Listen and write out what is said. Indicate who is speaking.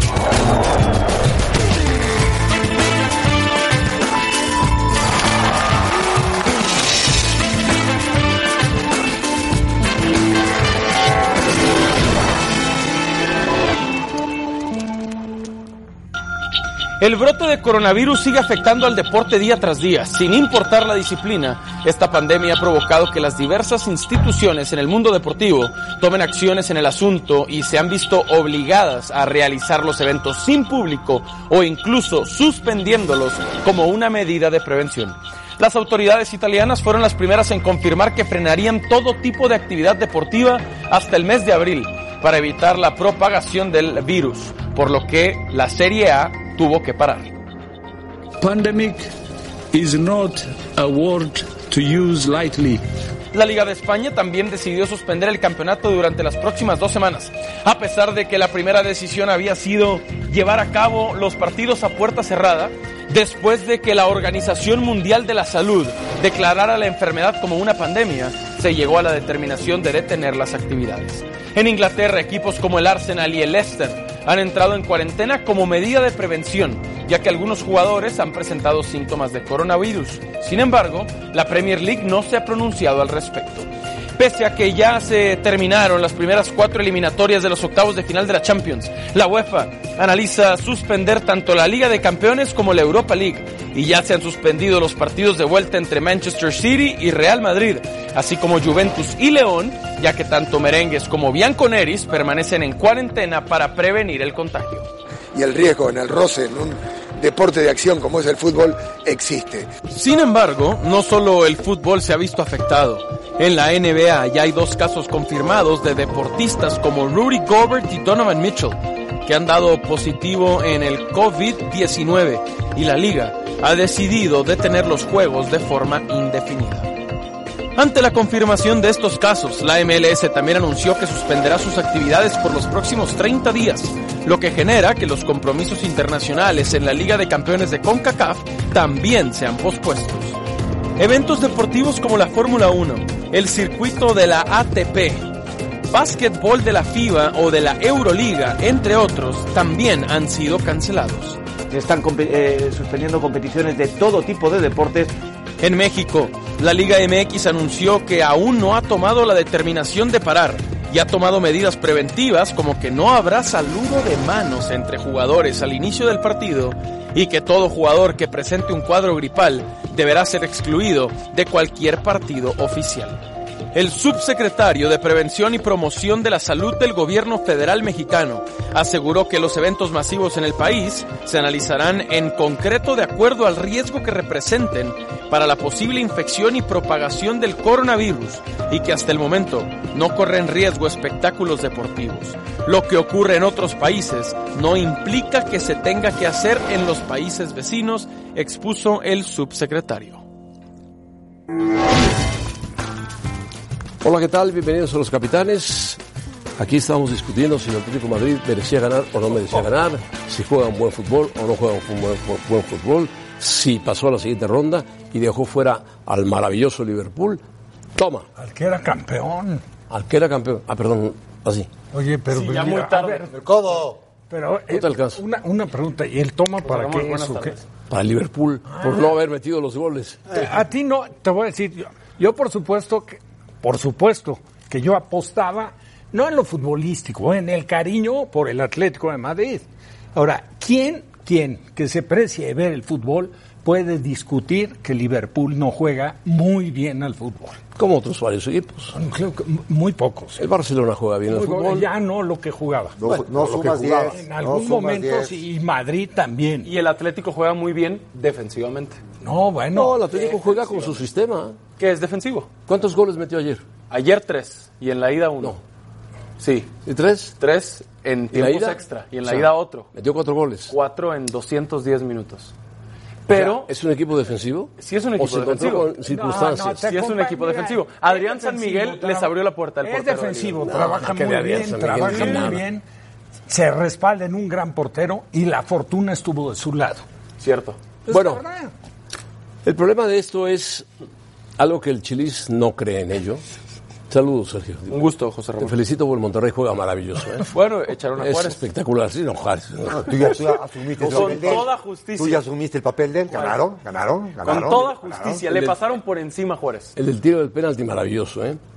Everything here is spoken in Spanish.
Speaker 1: El brote de coronavirus sigue afectando al deporte día tras día. Sin importar la disciplina, esta pandemia ha provocado que las diversas instituciones en el mundo deportivo tomen acciones en el asunto y se han visto obligadas a realizar los eventos sin público o incluso suspendiéndolos como una medida de prevención. Las autoridades italianas fueron las primeras en confirmar que frenarían todo tipo de actividad deportiva hasta el mes de abril para evitar la propagación del virus, por lo que la Serie A tuvo que parar.
Speaker 2: Pandemic is not a word to use lightly.
Speaker 1: La Liga de España también decidió suspender el campeonato durante las próximas dos semanas, a pesar de que la primera decisión había sido llevar a cabo los partidos a puerta cerrada, después de que la Organización Mundial de la Salud declarara la enfermedad como una pandemia, se llegó a la determinación de detener las actividades. En Inglaterra, equipos como el Arsenal y el Leicester han entrado en cuarentena como medida de prevención, ya que algunos jugadores han presentado síntomas de coronavirus. Sin embargo, la Premier League no se ha pronunciado al respecto. Pese a que ya se terminaron las primeras cuatro eliminatorias de los octavos de final de la Champions, la UEFA analiza suspender tanto la Liga de Campeones como la Europa League y ya se han suspendido los partidos de vuelta entre Manchester City y Real Madrid, así como Juventus y León, ya que tanto merengues como bianconeris permanecen en cuarentena para prevenir el contagio.
Speaker 3: y el riesgo en el roce en un deporte de acción como es el fútbol existe.
Speaker 1: Sin embargo, no solo el fútbol se ha visto afectado. En la NBA ya hay dos casos confirmados de deportistas como Rudy Gobert y Donovan Mitchell que han dado positivo en el COVID-19 y la liga ha decidido detener los juegos de forma indefinida. Ante la confirmación de estos casos, la MLS también anunció que suspenderá sus actividades por los próximos 30 días, lo que genera que los compromisos internacionales en la Liga de Campeones de CONCACAF también sean pospuestos. Eventos deportivos como la Fórmula 1, el circuito de la ATP, básquetbol de la FIBA o de la Euroliga, entre otros, también han sido cancelados.
Speaker 4: Se están compe- eh, suspendiendo competiciones de todo tipo de deportes.
Speaker 1: En México, la Liga MX anunció que aún no ha tomado la determinación de parar y ha tomado medidas preventivas como que no habrá saludo de manos entre jugadores al inicio del partido y que todo jugador que presente un cuadro gripal deberá ser excluido de cualquier partido oficial. El subsecretario de Prevención y Promoción de la Salud del Gobierno Federal Mexicano aseguró que los eventos masivos en el país se analizarán en concreto de acuerdo al riesgo que representen para la posible infección y propagación del coronavirus y que hasta el momento no corren riesgo espectáculos deportivos. Lo que ocurre en otros países no implica que se tenga que hacer en los países vecinos, expuso el subsecretario.
Speaker 5: Hola, ¿qué tal? Bienvenidos a Los Capitanes. Aquí estamos discutiendo si el Atlético de Madrid merecía ganar o no merecía ganar, si juega un buen fútbol o no juega un fu- buen, fu- buen fútbol, si pasó a la siguiente ronda y dejó fuera al maravilloso Liverpool. Toma,
Speaker 6: Al que era campeón.
Speaker 5: al que era campeón. Ah, perdón, así.
Speaker 6: Oye, pero.
Speaker 5: Pues
Speaker 1: ya
Speaker 6: a
Speaker 1: muy tarde.
Speaker 6: ver,
Speaker 7: ¿Cómo?
Speaker 6: pero eh,
Speaker 5: te alcanza.
Speaker 6: una, una pregunta. ¿Y el toma para
Speaker 1: Ramón,
Speaker 6: qué
Speaker 1: buenas
Speaker 6: eso?
Speaker 1: tardes.
Speaker 5: Para el Liverpool,
Speaker 6: Ah.
Speaker 5: por no haber metido los goles.
Speaker 6: A ti no, te voy a decir. Yo, yo por supuesto que. Por supuesto que yo apostaba, no en lo futbolístico, en el cariño por el Atlético de Madrid. Ahora, ¿quién, quién que se precie de ver el fútbol puede discutir que Liverpool no juega muy bien al fútbol?
Speaker 5: Como otros varios equipos.
Speaker 6: Creo que muy pocos.
Speaker 5: El Barcelona juega bien el fútbol.
Speaker 6: Ya no lo que jugaba.
Speaker 7: No, no sumas 10.
Speaker 6: En
Speaker 7: no
Speaker 6: algún
Speaker 7: sumas
Speaker 6: momento
Speaker 7: 10.
Speaker 6: sí, y Madrid también.
Speaker 1: Y el Atlético juega muy bien defensivamente.
Speaker 6: No, bueno.
Speaker 5: No, el Atlético juega con su sistema.
Speaker 1: que es defensivo.
Speaker 5: ¿Cuántos goles metió ayer?
Speaker 1: Ayer tres y en la ida uno.
Speaker 5: No.
Speaker 1: Sí,
Speaker 5: ¿Y tres?
Speaker 1: tres en
Speaker 5: ¿Y la
Speaker 1: tiempos
Speaker 5: ida?
Speaker 1: extra y en la
Speaker 5: O sea,
Speaker 1: ida otro.
Speaker 5: Metió cuatro goles.
Speaker 1: Cuatro en 210 minutos. Pero
Speaker 5: ¿Es un equipo defensivo?
Speaker 1: Sí, es un
Speaker 5: ¿O se
Speaker 1: equipo
Speaker 5: encontró
Speaker 1: defensivo.
Speaker 5: con circunstancias?
Speaker 1: Sí,
Speaker 6: te
Speaker 1: es un
Speaker 6: acompaña.
Speaker 1: equipo defensivo.
Speaker 6: Es
Speaker 1: Adrián San
Speaker 6: defensivo,
Speaker 1: Miguel
Speaker 6: traba-
Speaker 1: les abrió la puerta al
Speaker 6: Es
Speaker 1: portero de
Speaker 6: defensivo,
Speaker 5: Liga.
Speaker 6: trabaja
Speaker 5: No, que
Speaker 6: muy
Speaker 5: de Adrián
Speaker 6: bien,
Speaker 5: San Miguel
Speaker 6: trabaja
Speaker 5: ni
Speaker 6: muy
Speaker 5: nada.
Speaker 6: bien. Se respalda en un gran portero y la fortuna estuvo de su lado.
Speaker 1: Cierto.
Speaker 6: Pues Es
Speaker 5: Bueno.
Speaker 6: verdad.
Speaker 5: El problema de esto es algo que el Chilis no cree en ello. Saludos, Sergio.
Speaker 1: Un gusto, José
Speaker 5: Te
Speaker 1: Ramón.
Speaker 5: felicito por el Monterrey, juega maravilloso. ¿eh?
Speaker 1: Bueno, echaron a
Speaker 5: Es
Speaker 1: Juárez.
Speaker 5: espectacular, sin enojarse.
Speaker 7: Tú ya, tú ya asumiste el
Speaker 1: Con
Speaker 7: papel de él.
Speaker 1: toda justicia.
Speaker 7: Tú ya asumiste el papel de él. Ganaron, ganaron,
Speaker 1: Con
Speaker 7: ganaron.
Speaker 1: toda
Speaker 7: ganaron.
Speaker 1: justicia, le pasaron por encima a Juárez.
Speaker 5: El del tiro del penalti, maravilloso. ¿eh?